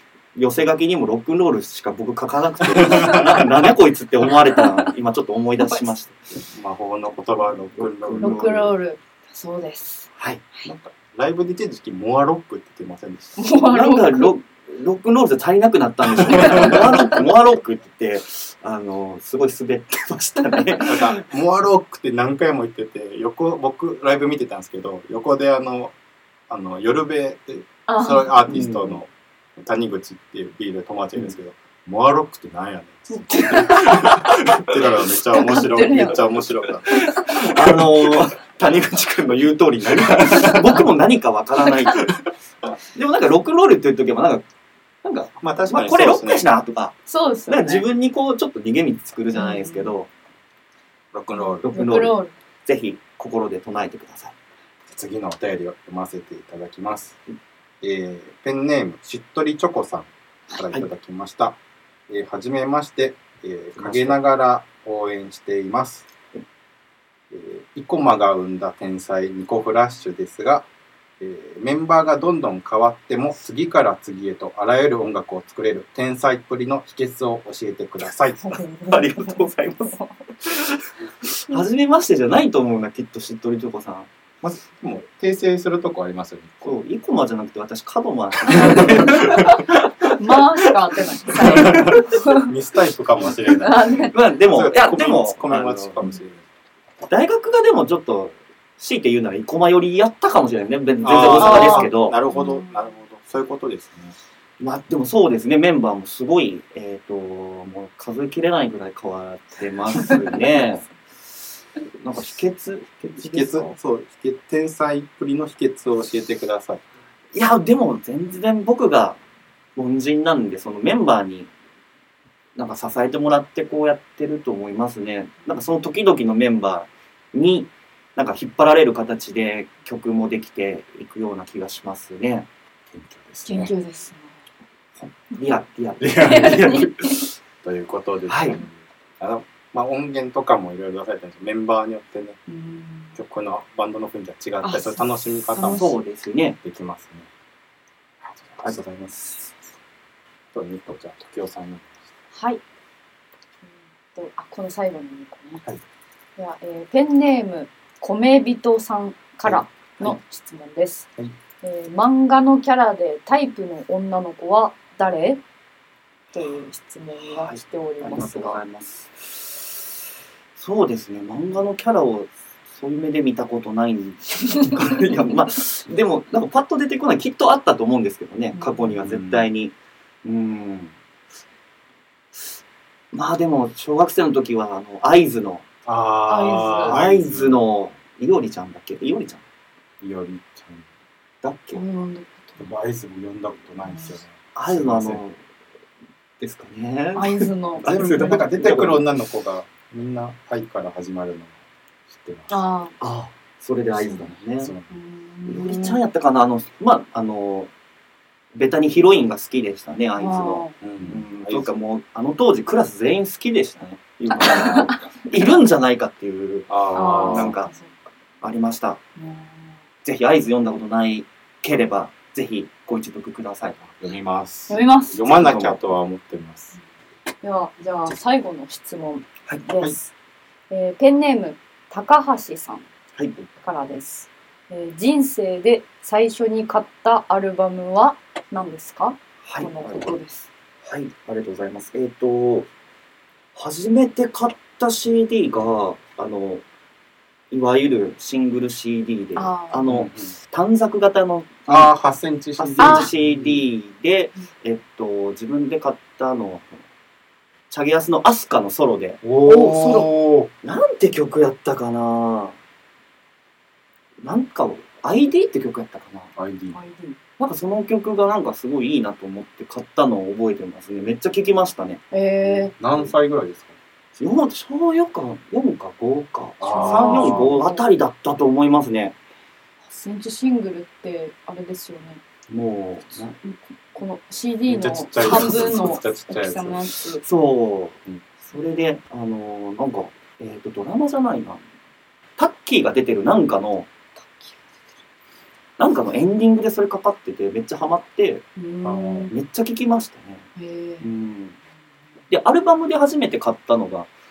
寄せ書きにもロックンロールしか僕書かなくて、ななんだこいつって思われたの今ちょっと 思い出しました。魔法の言葉、ロックンローなル。い。ロックロール。そうです。はい。なんかライブで出てる時期、モアロックって言ってませんでした。モアなんかロッロロックンロールじゃ足りなくなったんでしょう ね。モアロック、モアロックって言って、あの、すごい滑ってました ね。なんかモアロックって何回も言ってて横僕ライブ見てたんですけど横であのあの夜べってあそのアーティストの谷口っていうビール友達いるんですけど、モアロックってなんやねん って言ってたらめっちゃ面白いめ っちゃ面白かったあの、谷口くんの言う通りになり僕も何かわからないという。でもなんかロックンロールって言っとけば、なんか、なんか、まあ確まかあ、にそこうれでロすッねクやしなとか、そうですだかよらね。自分にこうちょっと逃げ道作るじゃないですけど、ロックンロールロックンロックロールロール。ぜひ心で唱えてください。次のお便りを読ませていただきます。えーペンネームしっとりチョコさんからいただきました。えーはじめまして、えー陰ながら応援しています。えー、イコマが生んだ天才ニコフラッシュですが、えーメンバーがどんどん変わっても次から次へとあらゆる音楽を作れる天才っぷりの秘訣を教えてください。ありがとうございます。初めましてじゃないと思うな、きっとしっとりチョコさん。まず、でも訂正するとこありますよね。そう、生駒じゃなくて私、角間。 まあしか合ってない。 ミスタイプかもしれ ない。あねまあでも、そういツッや、コミでもツッ、コミはつくかもしれない。大学がでもちょっと、強いて言うなら生駒よりやったかもしれないね。全然大阪ですけあーど。なるほど、うんなるほど。そういうことですね。まあでもそうですね、メンバーもすごい、えっ、と、もう数えきれないぐらい変わってます ね。なんか秘訣秘秘訣ですか訣、そう、秘訣、天才っぷりの秘訣を教えてください。いや、でも全然僕が凡人なんで、そのメンバーになんか支えてもらってこうやってると思いますね。なんかその時々のメンバーになんか引っ張られる形で曲もできていくような気がしますね。謙虚です研究です。リア、リア。ということです、はいあの、まあ、音源とかもいろいろ出されてるんですけどメンバーによってね、うん曲のバンドの雰囲気が違ったあり、そういう楽しみ方もそうですね。できますね。ありがとうございま。ますす。と、ニコちゃん、時代さんの。はい。えーっとあこの最後の2個ね。はいでは、えーペンネーム米人さんからはのい質問です、はいえー漫画のキャラでタイプの女の子は誰という質問が来ておりありまがすとうが、ございます。そうですね、漫画のキャラをそういう目で見たことないん でいや、まあ、でも、なんかパッと出てこない、きっとあったと思うんですけどねうん、過去には絶対に。うん。まあでも、小学生の時は、あの、会津の、あー会津。の、いおりちゃんだっけいおりちゃんいよりちゃん。だっけうんなでも合図も読んだことないんですよね。会津のあすいまの、ですかね。会津のあ全部なんか出てくる女の子がみんな「はい」から始まるの知ってまあああ、それで会津だもんねす。。そうーうよりちゃんやったかなあのまああのベタにヒロインが好きでしたねあいつの。ううんんというかもうあの当時クラス全員好きでした ねゆうこさんのいるんじゃないかっていうああーあなんかそうかありましたそうかぜひ合図読んだことないければぜひご一読ください読みます読みます読まなきゃとは思ってますではじゃあ最後の質問はいです、えーペンネーム高橋さんはいからです、えー人生で最初に買ったアルバムは何ですかはいこのことです。はい、ありがとうございます。えっ、と、初めて買った CD が、あの、いわゆるシングル CD で、ああーの、短冊型のああ、8センチシリ8ーセンチ CD で、えっと、自分で買ったのは、チャゲアスのアスカのソロで、ズ。おおソお、なんて曲やったかななんか、ID って曲やったかな ID。 ID なんかその曲がなんかすごいいいなと思って買ったのを覚えてますね。めっちゃ聴きましたね。え何歳ぐらいですか四小四か4か5かあー3四5あたりだったと思いますねー、8センチシングルってあれですよね。もうなこのめ CD っちゃのちっちゃい半分のめっ大ちゃちっちゃいきやつさのやつ。そう、うんそれであのーなんかえっ、とドラマじゃないなタッキーが出てるなんかのなんかのエンディングでそれかかっててめっちゃハマってうあーーん。めっちゃ聴きましたねへえう。んでアルバムで初めて買ったのが